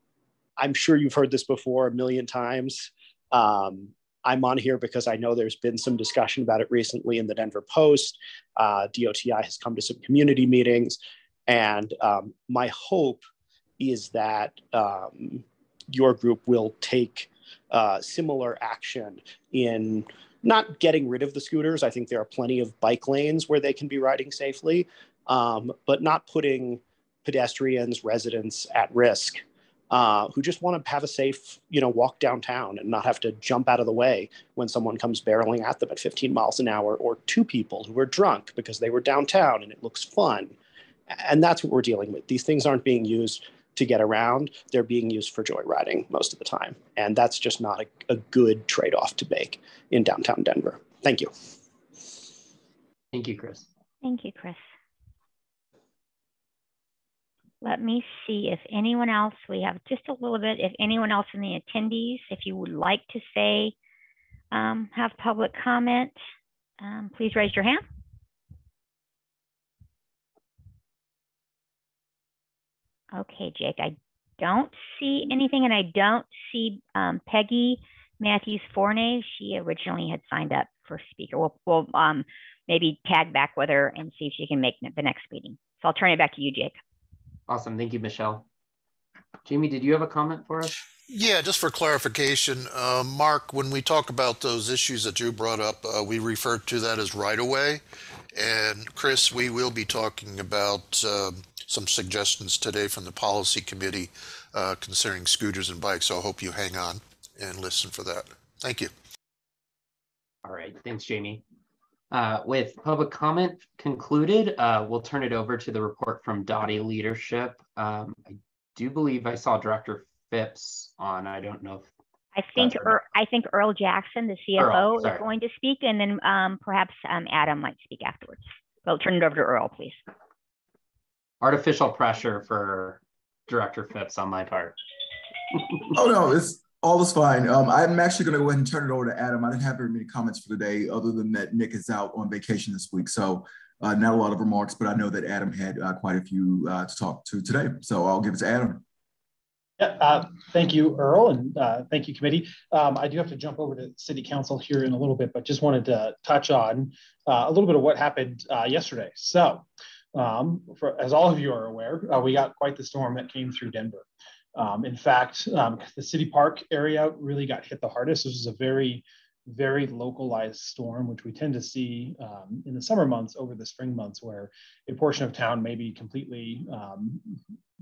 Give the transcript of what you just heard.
I'm sure you've heard this before a million times. Um, I'm on here because I know there's been some discussion about it recently in the Denver Post. Uh, DOTI has come to some community meetings. And um, my hope is that um, your group will take uh, similar action in not getting rid of the scooters. I think there are plenty of bike lanes where they can be riding safely, um, but not putting pedestrians, residents at risk uh, who just want to have a safe, you know, walk downtown and not have to jump out of the way when someone comes barreling at them at 15 miles an hour, or two people who are drunk because they were downtown and it looks fun. And that's what we're dealing with. These things aren't being used to get around, they're being used for joyriding most of the time. And that's just not a, a good trade off to make in downtown Denver. Thank you. Thank you, Chris. Thank you, Chris. Let me see if anyone else, we have just a little bit, if anyone else in the attendees, if you would like to say, um, have public comment, um, please raise your hand. Okay, Jake, I don't see anything and I don't see um, Peggy Matthews Forney. She originally had signed up for speaker. We'll, we'll um, maybe tag back with her and see if she can make the next meeting. So I'll turn it back to you, Jake. Awesome. Thank you, Michelle. Jamie, did you have a comment for us? Yeah, just for clarification, uh, Mark, when we talk about those issues that you brought up, uh, we refer to that as right away. And Chris, we will be talking about uh, some suggestions today from the policy committee uh, concerning scooters and bikes. So I hope you hang on and listen for that. Thank you. All right. Thanks, Jamie. Uh, with public comment concluded, uh, we'll turn it over to the report from DOTI Leadership. Um, I do believe I saw Director Phipps on. I don't know if I think er, I think Earl Jackson, the CFO, is going to speak, and then um, perhaps um, Adam might speak afterwards. I'll turn it over to Earl, please. Artificial pressure for Director Phipps on my part. oh no, it's all is fine. Um, I'm actually going to go ahead and turn it over to Adam. I didn't have very many comments for today, other than that Nick is out on vacation this week. So uh, not a lot of remarks, but I know that Adam had uh, quite a few uh, to talk to today. So I'll give it to Adam. Yeah, uh, thank you, Earl, and uh, thank you, committee. Um, I do have to jump over to City Council here in a little bit, but just wanted to touch on uh, a little bit of what happened yesterday. So, um, for, as all of you are aware, we got quite the storm that came through Denver. Um, in fact, um, the city park area really got hit the hardest. This was a very, very localized storm, which we tend to see um, in the summer months over the spring months, where a portion of town may be completely um,